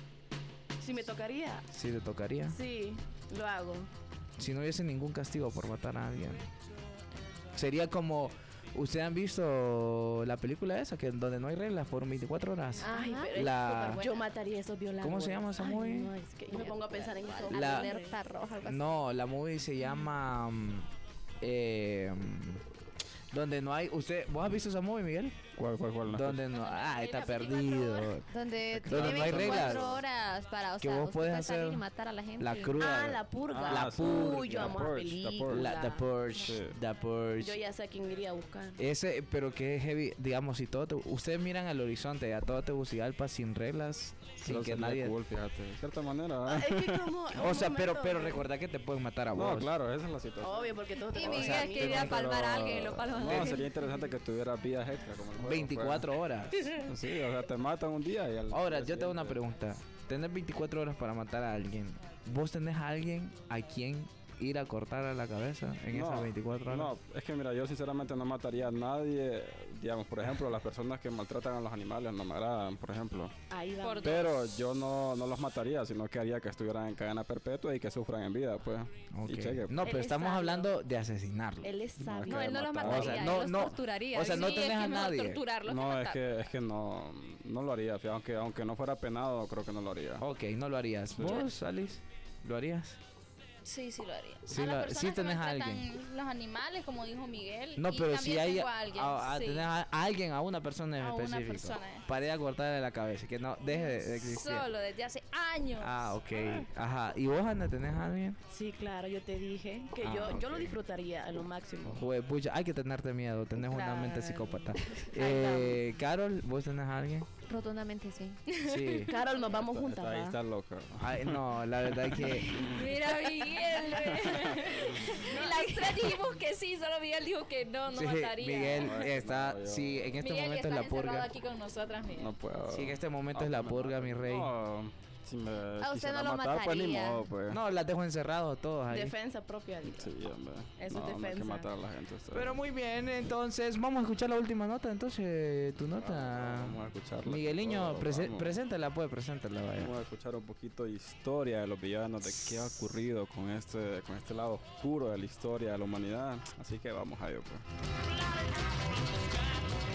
Si me tocaría, sí te tocaría. sí, lo hago. Si no hubiese ningún castigo por matar a alguien. Sería como ustedes han visto la película esa que donde no hay reglas por 24 horas. Ay, pero es la superbuena. yo mataría a esos violadores. ¿Cómo se llama esa Ay, movie? No, es que yo me pongo a pensar en eso. La- Alerta roja, algo así. No, la movie se llama mm, eh, mm, donde no hay usted, ¿vos has visto esa movie, Miguel? ¿Cuál, cuál, cuál? Donde no, ah, está perdido. Donde Donde tiene no hay 24 reglas. horas para, o Que sea, vos usted puedes puede salir hacer y matar a la gente. La cruda. Ah, la purga. La Ah, sí. purga. Uy, yo amo la película. La- The Purge. The Purge. Yo ya sé a quién iría a buscar. Ese, pero que es heavy, digamos, si todo te- ustedes miran al horizonte, a todo Tegucigalpa sin reglas, sin Pero que sería nadie... cool, fíjate, de cierta manera. ¿eh? o sea, pero, pero recuerda que te pueden matar a vos. No, claro, esa es la situación. Obvio, porque todos Y tenemos Miguel Oh, quería palmar a alguien y lo palmó. No, sería interesante que tuviera vidas extra como el juego, 24 pues. horas. Sí, o sea, te matan un día y al Ahora, yo tengo una pregunta. Tener 24 horas para matar a alguien. ¿Vos tenés a alguien a quien ir a cortar a la cabeza en esas 24 horas? No, es que mira, yo sinceramente no mataría a nadie, digamos, por ejemplo, las personas que maltratan a los animales no me agradan, por ejemplo. Ahí va. Pero yo no, no los mataría, sino que haría que estuvieran en cadena perpetua y que sufran en vida, pues. Y Ok. cheque. No, pero estamos hablando de asesinarlo. Él es sabio. No, él no los mataría, O sea, él no- los no- torturaría. o sea, no Sí, es tenés que a mejor nadie. torturarlos que No, es matar. que, es que no, no lo haría, fíjate, aunque, aunque no fuera penado, creo que no lo haría. Ok, no lo harías. ¿Vos, Alice? ¿Lo harías? Sí, sí lo haría. Sí a las lo- personas sí que tenés a maltratan alguien. Los animales, como dijo Miguel. No, y pero también si hay tengo a alguien. a- a- sí. tenés a- a alguien, a una persona en A una específico. persona, eh. Para ir a cortarle la cabeza, que no deje de, de existir. Solo desde hace años. Ah, ok. Ajá. ¿Y vos, Ana, tenés a alguien? Sí, claro, yo te dije que Ah, yo, yo ok. lo disfrutaría a lo máximo. Joder, pucha, hay que tenerte miedo, tenés una mente Claro. psicópata. Eh, Carol, ¿vos tenés a alguien? Rotundamente sí. Sí. Carol, nos vamos juntas. ¿ah? ahí ¿va? está loca. Ay, no, la verdad que. Mira, Miguel. y las tres dijimos que sí, solo Miguel dijo que no, no Sí, mataría. Miguel Miguel, está. Sí, en este y momento es estás la encerrado purga. aquí con nosotras, Miguel. No puedo. Sí, en este momento es la purga, mi rey. No, si me usted quisiera no lo matar, pues, ni mataría. modo, pues. No, las dejo encerrados todos ahí. Defensa propia. digo. Sí, hombre. Eso no, es no hay que defensa. matar a la gente. está Pero muy bien, entonces vamos a escuchar la última nota, entonces tu nota. Ah, Vamos a escucharla. Migueliño, Oh, prese- vamos. preséntala, pues, preséntala, vaya. Vamos a escuchar un poquito de historia de los villanos, de qué ha ocurrido con este, con este lado oscuro de la historia de la humanidad. Así que vamos a ello. Pues.